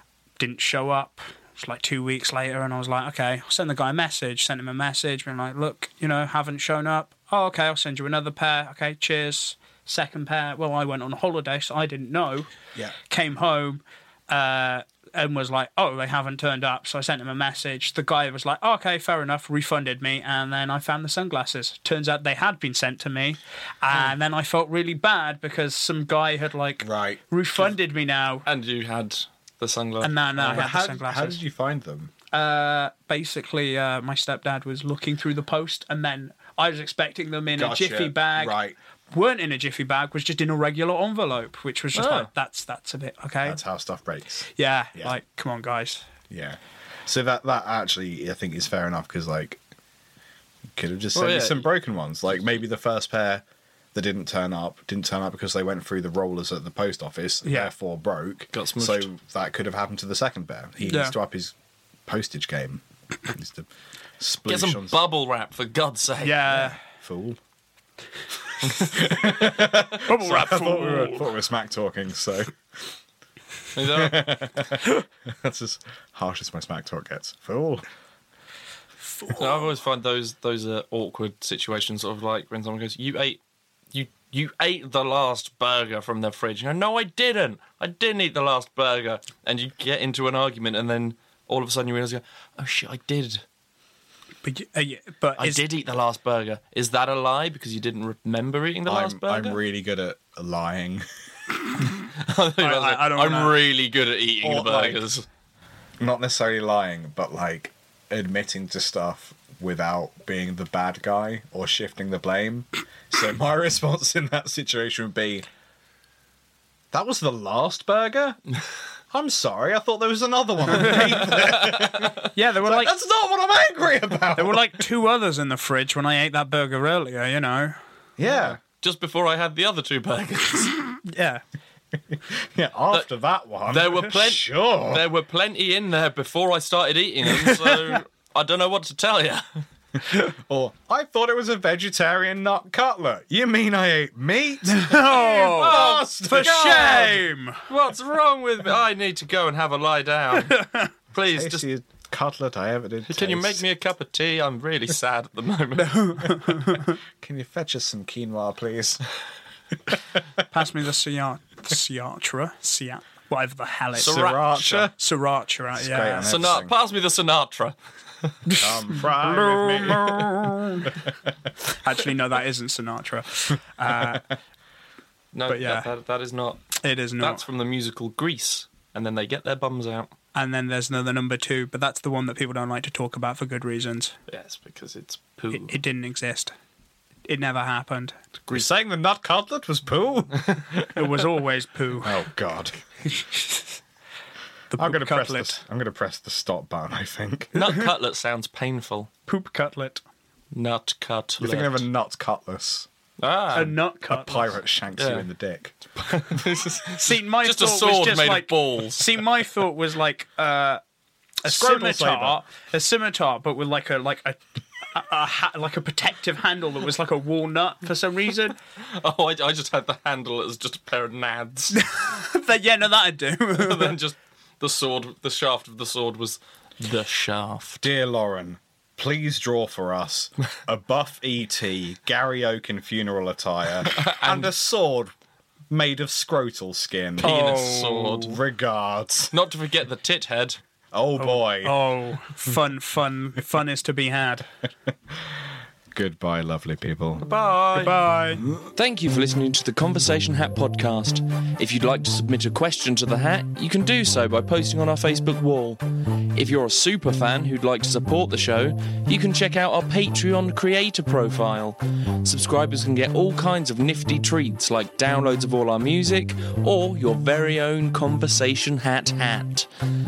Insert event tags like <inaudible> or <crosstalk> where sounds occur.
didn't show up. It's like two weeks later, and I was like, okay, I'll send the guy a message. Sent him a message, being like, look, you know, haven't shown up. Oh, okay, I'll send you another pair. Okay, cheers. Second pair. Well, I went on holiday, so I didn't know yeah. came home uh, and was like, oh, they haven't turned up. So I sent him a message. The guy was like, "Oh, okay, fair enough, refunded me. And then I found the sunglasses. Turns out they had been sent to me. Hmm. And then I felt really bad because some guy had like Right. refunded me now. And you had the sunglasses. And now, now I But have the how, did- how sunglasses. did you find them? Basically, uh, my stepdad was looking through the post and then I was expecting them in Gotcha. a jiffy bag. Right. Weren't in a jiffy bag, was just in a regular envelope, which was just Oh. like, that's that's a bit okay. That's how stuff breaks. yeah, Yeah. like, come on, guys. Yeah. So that that actually I think is fair enough because like you could have just sent Well, you yeah. some broken ones. Like maybe the first pair that didn't turn up didn't turn up because they went through the rollers at the post office, Yeah. therefore broke. Got smushed. so that could have happened to the second pair. He Yeah. needs to up his postage game. He needs to Get sploosh some on bubble wrap for God's <laughs> sake. <laughs> Yeah. fool. Bubble <laughs> wrap I thought we were, thought we were smack talking, so <laughs> Is <laughs> that right? that's as harsh as my smack talk gets. Fool. I always find those those are awkward situations of like when someone goes, "You ate, you you ate the last burger from the fridge." You go, "No, I didn't. I didn't eat the last burger." And you get into an argument, and then all of a sudden you realize, you go, "Oh shit, I did. But, you- uh, yeah, but I is- did eat the last burger." Is that a lie because you didn't remember eating the last I'm, burger? I'm <laughs> really good at lying. I- I- I don't am wanna- really good at eating Or, the like- burgers. not necessarily lying, but like admitting to stuff without being the bad guy or shifting the blame. So my <laughs> response in that situation would be that was the last <laughs> burger? I'm sorry, I thought there was another one. <laughs> underneath it." Yeah, there were like That's not what I'm angry <laughs> there about. were like two others in the fridge when I ate that burger earlier. You know. Yeah. Just before I had the other two burgers. Yeah. Yeah, after that one. There were plenty. <laughs> Sure. <laughs> There were plenty in there before I started eating them, <laughs> so I don't know what to tell you. Or I thought it was a vegetarian nut cutlet. You mean I ate <laughs> meat? <laughs> Oh, Bastard. for shame! <laughs> What's wrong with me? I need to go and have a lie <laughs> down. Please, just Tastiest cutlet I ever did. can you make taste. me a cup of tea? I'm really <laughs> sad at the moment. Can you fetch us some quinoa, please? <laughs> Pass me the Siatra, Siatra, Siat, whatever the hell it's Sriracha. Sriracha. Sriracha. Yeah. great, Sinatra, pass me the Sinatra. Come fry <laughs> with me. Actually, no, that isn't Sinatra. No, But yeah. that, that- that is not. It is not. That's from the musical Grease, and then they get their bums out. And then there's another number two, but that's the one that people don't like to talk about for good reasons. Yes, because it's poo. It, it didn't exist. It never happened. You're saying the nut cutlet was poo? It was always poo. <laughs> oh God! The I'm gonna poop press. cutlet. The, I'm gonna press the stop button. I think. Nut cutlet sounds painful. Poop cutlet. Nut cutlet. You're thinking of a nut cutlass. ah, <laughs> A nut cutlet. Pirate shanks you Yeah. in the dick. See, my just a thought was sword just made like of balls. See, my thought was like uh, a Scrabble scimitar, a scimitar, but with like a like a. A, a ha- like a protective handle that was like a walnut for <laughs> some reason. Oh, I, I just had the handle as just a pair of nads. but yeah, no, that'd do. <laughs> and <laughs> then just the sword, the shaft of the sword was the shaft. Dear Lauren, please draw for us a <laughs> buff ET, Gary Oaken funeral attire, <laughs> and a sword made of scrotal skin. Penis sword. Regards. Not to forget the tit head. Oh boy. <laughs> oh, fun, fun, fun is to be had. Goodbye, lovely people. Bye. Bye. Thank you for listening to the Conversation Hat podcast. If you'd like to submit a question to the hat, you can do so by posting on our Facebook wall. If you're a super fan who'd like to support the show, you can check out our Patreon creator profile. Subscribers can get all kinds of nifty treats like downloads of all our music or your very own Conversation Hat hat.